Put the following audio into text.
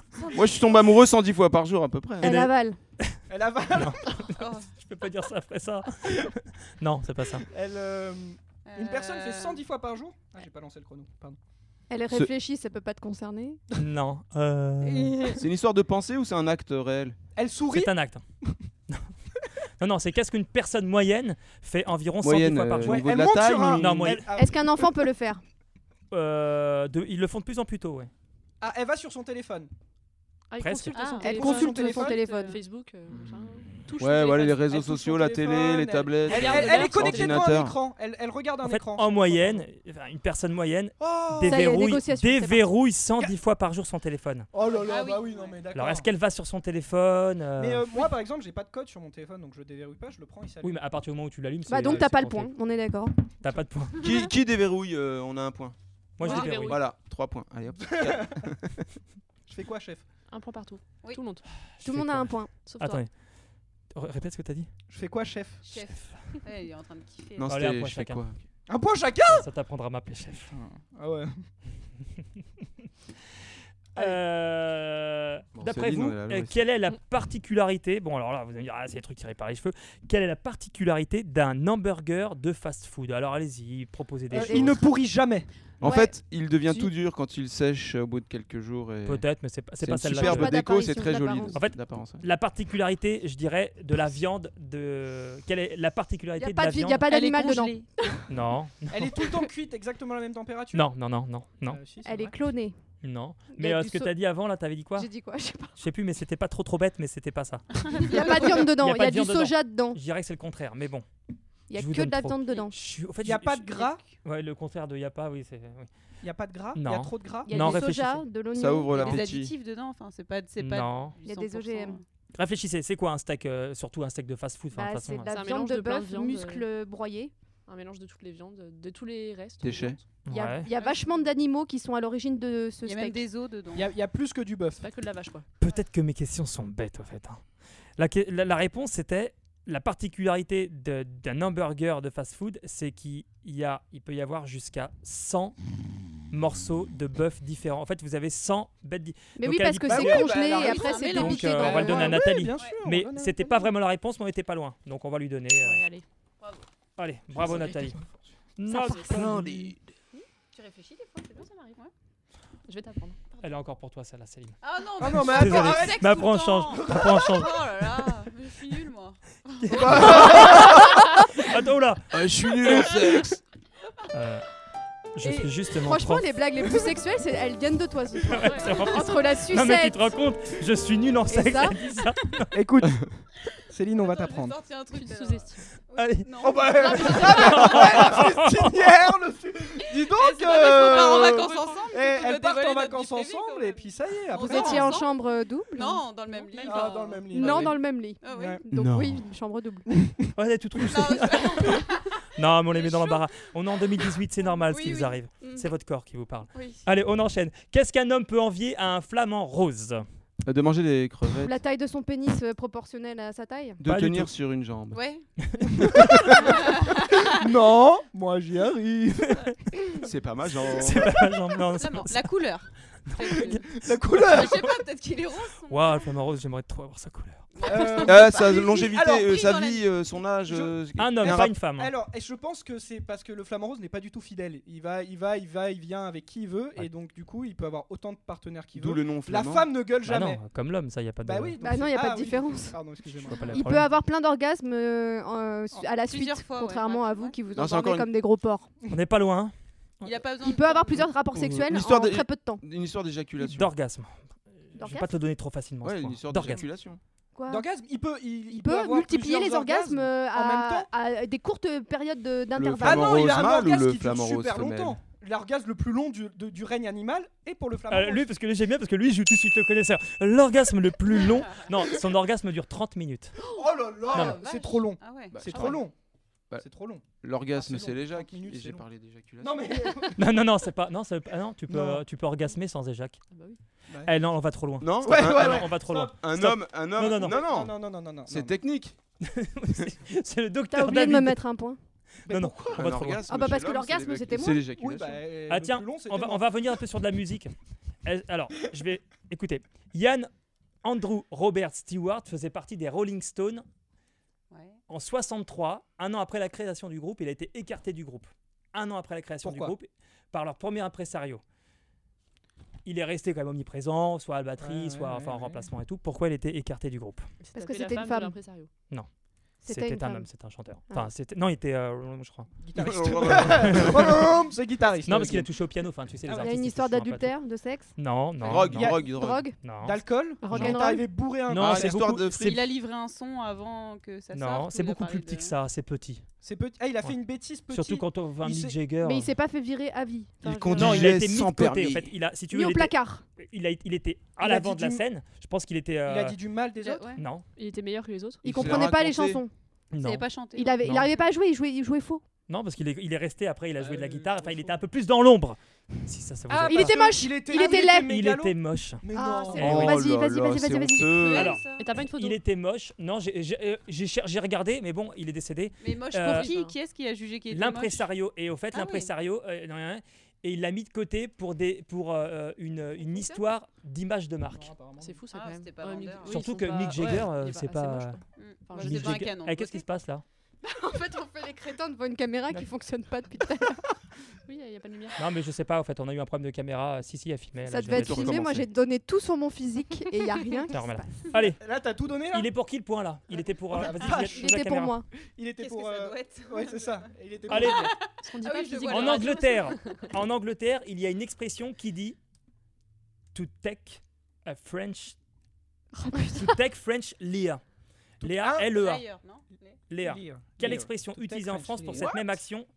Moi, je tombe amoureux 110 fois par jour à peu près. Elle est- avale. Elle avale. Oh, Je peux pas dire ça après ça. Non, c'est pas ça. Elle, euh, Une personne euh, fait 110 fois par jour Ah, j'ai pas lancé le chrono, pardon. Elle Ce- réfléchit, ça peut pas te concerner. Non. euh, C'est une histoire de pensée ou c'est un acte réel Elle sourit C'est un acte. Non. Non, non, c'est qu'est-ce qu'une personne moyenne fait environ 110 Moyenne fois par euh, jour. au niveau elle de la monte taille sur un- ou- Non, moi- elle, ah, Est-ce qu'un enfant peut le faire Euh, de- ils le font de plus en plus tôt, ouais. ah, elle va sur son téléphone. Ah, elle Presque. Hmm. consulte son Ah. Elle téléphone. consulte téléphone, son euh, téléphone. Facebook. euh, j'en sais rien. Touche son Ouais, voilà, les téléphone. réseaux Elle touche sociaux, son la téléphone, télé, les elle- tablettes. euh, Elle, regarde elle- le elle est net, connectée devant un ordinateur. écran. Elle, elle regarde un En fait, écran. en moyenne, enfin, une personne moyenne Oh, Des- y a déverrouille, négociation, c'est parti. déverrouille 110 fois par jour son téléphone. Oh là là, Ah oui. bah oui, non mais d'accord. Alors, est-ce qu'elle va sur son téléphone euh, Mais euh, moi par exemple, j'ai pas de code sur mon téléphone donc je le déverrouille pas, je le prends, il s'allume. Oui, mais à partir du moment où tu l'allumes, Bah c'est- euh, donc t'as c'est pas le compté. point, on est d'accord. T'as pas de point. Qui, qui déverrouille euh, On a un point. Moi, je Ah, Moi, je déverrouille. Voilà, trois points. Allez, hop. Je fais quoi, chef Un point partout. Oui. Tout le monde. Tout le monde a un point. Sauf toi. Attendez. R- Répète ce que t'as dit. Je fais quoi, chef Chef. Ouais, il est en train de kiffer. Non, Allez, un c'était point je fais chacun. quoi Un point chacun Ça t'apprendra à m'appeler chef. Ah ouais. Ah Euh, Bon, D'après Céline, vous, on est à euh, l'ouest. quelle est la particularité Bon, alors là, vous allez me dire, ah, c'est des trucs tirés par les cheveux. Quelle est la particularité d'un hamburger de fast-food Alors, allez-y, proposez des Euh, choses. il ne pourrit jamais. En Ouais. fait, il devient Si. tout dur quand il sèche au bout de quelques jours. Et... Peut-être, mais c'est pas, c'est C'est pas une celle-là. Je que- parle superbe pas déco, c'est d'apparition, très joli. d'apparence. En fait, d'apparence. ouais. La particularité, je dirais, de la viande de. Quelle est la particularité Il n'y a de pas la de- y a viande pas Elle est d'animal dedans. congelée. Non, Elle est tout le temps cuite exactement à la même température non, non, non, non, non, Euh, si, c'est Elle est vrai. clonée. non. Il y Mais a euh, du ce que sau- t'as dit avant, là, t'avais dit quoi J'ai dit quoi Je sais pas. Je sais plus, mais c'était pas trop trop bête, mais c'était pas ça. Il n'y a pas de viande dedans, il y pas a de du viande dedans. soja dedans. Je dirais que c'est le contraire, mais bon. Il y a Je vous que donne de la trop. viande dedans. Je suis- au fait, Il n'y a je- pas je- de gras, Ouais, le contraire de y a pas, oui, c'est. oui. il n'y a pas de gras, il y Non. a trop de gras. Il y a Non, du soja, réfléchissez. de l'oignon. Ça ouvre il y a Il y a l'appétit. des des- Petit. additifs dedans. Enfin, c'est pas. c'est pas Non. du Il y a des 100%. OGM. Réfléchissez, c'est quoi un steak euh, Surtout un steak de fast-food. enfin, de Bah, toute C'est façon, de hein. C'est un la viande mélange de de plein de bœuf, viandes, muscles broyés. Un mélange de toutes les viandes, de tous les restes. Déchets. de viande. Il y a- hein. Ouais. il y a vachement d'animaux qui sont à l'origine de ce Il y a même steak. des os dedans. Il y, a- il y a plus que du bœuf. Pas que de la vache, quoi. Peut-être que mes questions sont bêtes, en fait. hein. La, que- la- la réponse, c'était la particularité de- d'un hamburger de fast-food, c'est qu'il y a, il peut y avoir jusqu'à 100 morceaux de bœuf différents. En fait, vous avez 100 bêtes. di- Mais Donc oui, elle parce dit que pas c'est oui, bah, alors congelé et bah, oui, après c'est un c'est mélange. dépiqué. Donc, euh, on va le donner à dedans. Nathalie. bien sûr, on Mais donne à c'était Nathalie. pas vraiment la réponse, mais on était pas loin. Donc on va lui donner. euh, Ouais, allez. Allez, bravo Désolé. Nathalie. Nathalie. Tu réfléchis des fois, c'est bien, ça m'arrive. Ouais. Je vais t'apprendre. Elle est encore pour toi, celle-là, Céline. Ah non, Ah mais, non, mais Désolé. attends, arrête sexe Mais tout après, le on change. temps. Après, on Oh change. là là, mais je suis nulle moi. Attends, là Ah, Je suis nul en sexe. Euh, Je Et suis justement. Franchement, prof. les blagues les plus sexuelles, c'est- elles viennent de toi ce soir. C'est vraiment- Entre la Non, mais tu sucette. te rends compte, je suis nul en Et sexe. ça elle dit ça. Écoute, Céline, on va Attends, t'apprendre. J'ai sorti un Tu truc te alors. sous-estimes. Allez. Non. Oh bah, Ah, mais- Hier, le su- Dis donc. c'est pas parce qu'on part en euh, vacances ensemble. Eh, qu'on peut elles partent dévoiler en notre vacances vie privée, quand ensemble même. et puis ça y est, On Vous après. Non, étiez en ensemble. chambre euh, double Non, dans le même lit. Ah, enfin, dans le même lit. Non, vas-y. dans le même lit. Ah oui. Ouais. Donc Non. oui, chambre double. Ouais, elle est toute rouge, Non, Céline. Non, mais on les met dans Chaud. l'embarras. On est en 2018, c'est normal ce Oui, qui vous oui. arrive. je- Mm. C'est votre corps qui vous parle. Oui. Allez, on enchaîne. Qu'est-ce qu'un homme peut envier à un flamand rose Euh, De manger des crevettes. La taille de son pénis euh, proportionnelle à sa taille. De Pas du tenir tout. sur une jambe. Ouais. Non, moi j'y arrive. C'est pas ma jambe. C'est pas la jambe, non, c'est Vraiment, pas ça. La couleur. Peut-être que- La couleur. Je sais pas, peut-être qu'il est rond. son- Waouh, le flamand rose, j'aimerais trop avoir sa couleur. Euh, Euh, sa longévité, Alors, euh, oui, sa dans la- vie, euh, son âge. Je- euh, Un homme, un pas rap- une femme. hein. Alors, et je pense que c'est parce que le flamant rose n'est pas du tout fidèle. Il va, il va, il va, il vient avec qui il veut, Ouais. et donc du coup, il peut avoir autant de partenaires qu'il D'où veut. le nom La flamand. femme ne gueule Bah jamais. non, comme l'homme, ça, y a pas de. Bah oui. donc Bah non, c'est- il n'y a ah, pas de oui. différence. Pardon, Je excusez-moi. vois pas le Il peut problème. avoir plein d'orgasmes euh, en- su- à la suite, Plusieurs fois, ouais, contrairement ouais. à vous qui vous Non, c'est endormez encore une- comme des gros porcs. On n'est pas loin hein. Il a pas besoin. Il de peut avoir temps. plusieurs rapports Une sexuels histoire en de- très peu de temps. Une histoire d'éjaculation. d'orgasme. Je vais D'orgasme pas te le donner trop facilement. ce Ouais, point. une histoire D'orgasme. d'éjaculation. Quoi D'orgasme, il peut, il, il Il peut, peut avoir multiplier les plusieurs orgasmes euh, en même à, temps. à des courtes périodes de- Le d'intervalle. Ah flamant non, il rose a un mâle ou orgasme le qui dure flamant rose super femelle longtemps. L'orgasme le plus long du, de- du règne animal est pour le flamant Euh, rose. lui, parce que lui, j'aime bien, parce que lui, je joue tout de suite le connaisseur. L'orgasme le plus long. Non, son orgasme dure 30 minutes. Oh là là, Non, mais- c'est trop long. Ah ouais. Bah, C'est je trop crois. long. Bah, C'est trop long. L'orgasme, Ah, c'est c'est long. l'éjac. 30 minutes, Et c'est j'ai long. parlé d'éjaculation. Non mais. Non, non, non, c'est pas. Non, c'est- ah non, tu peux, Non. tu peux orgasmer sans éjac. Ah bah oui. Eh non, on va trop loin. Non, Ouais, un, ouais, Ah non, ouais. on va trop Stop. loin. un Stop. homme, un homme. Non, non, non. non. Non non non non non. C'est non. technique. C'est- c'est le T'as docteur oublié de me David. mettre un point. Mais Non, non. pourquoi On va Un trop loin. orgasme Ah bah chez parce que l'homme, c'est l'orgasme, l'éjac- c'était moi. C'est Oui, l'éjaculation. bah, euh, Ah le tiens, plus long, c'était On va, moi. on va revenir un peu sur de la musique. Euh, Alors, je vais. Écoutez, Yann Andrew Robert Stewart faisait partie des Rolling Stones Ouais. en 63. Un an après la création du groupe, il a été écarté du groupe. Un an après la création du Pourquoi groupe, par leur premier impresario. Il est resté quand même omniprésent, soit à la batterie, Ouais, soit ouais, enfin en ouais. remplacement et tout. Pourquoi il était écarté du groupe Il s'est Parce tapé que la c'était une de femme. l'impresario. C'était C'était une un femme. homme, c'était un chanteur. Ah. Enfin, c'était non, il était euh, je crois. Guitariste. C'est guitariste. Non, parce qu'il a touché au piano. Enfin, tu sais, Ah, les il y a Il y artistes. a une ils histoire touchent un peu à tout. d'adultère, de sexe, Non, non. Drogue, non, Il y a- drogue, drogue. drogue. non. D'alcool. Rock'n'roll. Genre, T'es arrivé bourré à un. Non, bar. Ah, c'est histoire beaucoup, de c'est Il a livré un son avant que ça sorte. Non, ou c'est il a beaucoup parlé plus petit de- que ça, c'est petit. C'est petit. Ah, il a fait Ouais. une bêtise petite. Surtout quand on voit Il Mick s'est- Jagger. Mais il s'est pas fait virer à vie. Il je- conduit. Non, il a Jugé été mis sans de côté. En permis. fait, il a, si tu mis veux, au il était, placard. il a- il était à Il a l'avant dit de la du- scène. Je pense qu'il était. Il a euh, dit du mal des Ouais. autres. Non, Il était meilleur que les autres. Il Il se l'est comprenait pas les raconté. chansons. Il non, savait pas chanter. Il avait, il Non. arrivait pas à jouer, il jouait, il jouait faux. non, parce qu'il est, il est resté après. Il a joué de la Euh, guitare. Enfin, il chaud. était un peu plus dans l'ombre. Si ça, ça vous Ah, aide il pas. était moche, Il était, il ah, était laid. il mégalo. était moche. Mais Ah, non. c'est Eh bon, oui. vas-y, là vas-y, là, vas-y, c'est vas-y, vas-y. honteux. Alors, Et t'as pas une photo Il était moche. Non, j'ai- j'ai euh, j'ai cher- j'ai regardé, mais bon, il est décédé. Mais moche Euh, pour qui Qui est-ce qui a jugé qui était moche L'impresario. Et au fait, Ah oui. l'impresario, euh, non, rien, et il l'a mis de côté pour, des, pour euh, une, une histoire d'image de marque. C'est fou ça Ah, quand même. c'était pas Mick- vendeur. oui, Surtout ils sont que pas- Mick Jagger, ouais, euh, il est c'est assez pas- moche, quoi. Mm. Enfin, Je Mick sais pas un Jagger- canon. Eh, Qu'est-ce qui Côté. se passe là En fait, on fait les crétins devant une caméra qui fonctionne pas depuis tout à l'heure. Oui, il n'y a pas de lumière. Non, mais je sais pas, en fait, on a eu un problème de caméra. Euh, Si, si, elle filmait. Ça là, devait j'ai- être vais tout filmé, moi recommencer. j'ai donné tout sur mon physique et il y a rien qui Ça se remet là. passe. Allez, Là, t'as tout donné là. il est pour qui le point là Il était pour. euh, Ah, vas-y, vache, Juliette, Il bouge la était pour caméra. moi. Il était Qu'est-ce que pour. ça euh, doit être Ouais, c'est ça. Il était Allez. pour- Parce qu'on dit Ah pas oui, le je physique. vois En la radio. Angleterre, en Angleterre, il y a une expression qui dit to take a French, Oh, to take French Léa. Léa, un L-E-A. D'ailleurs, non Les- Léa. Lire. E Quelle Lire. expression To take utilisée en French France pour Lea. cette What même action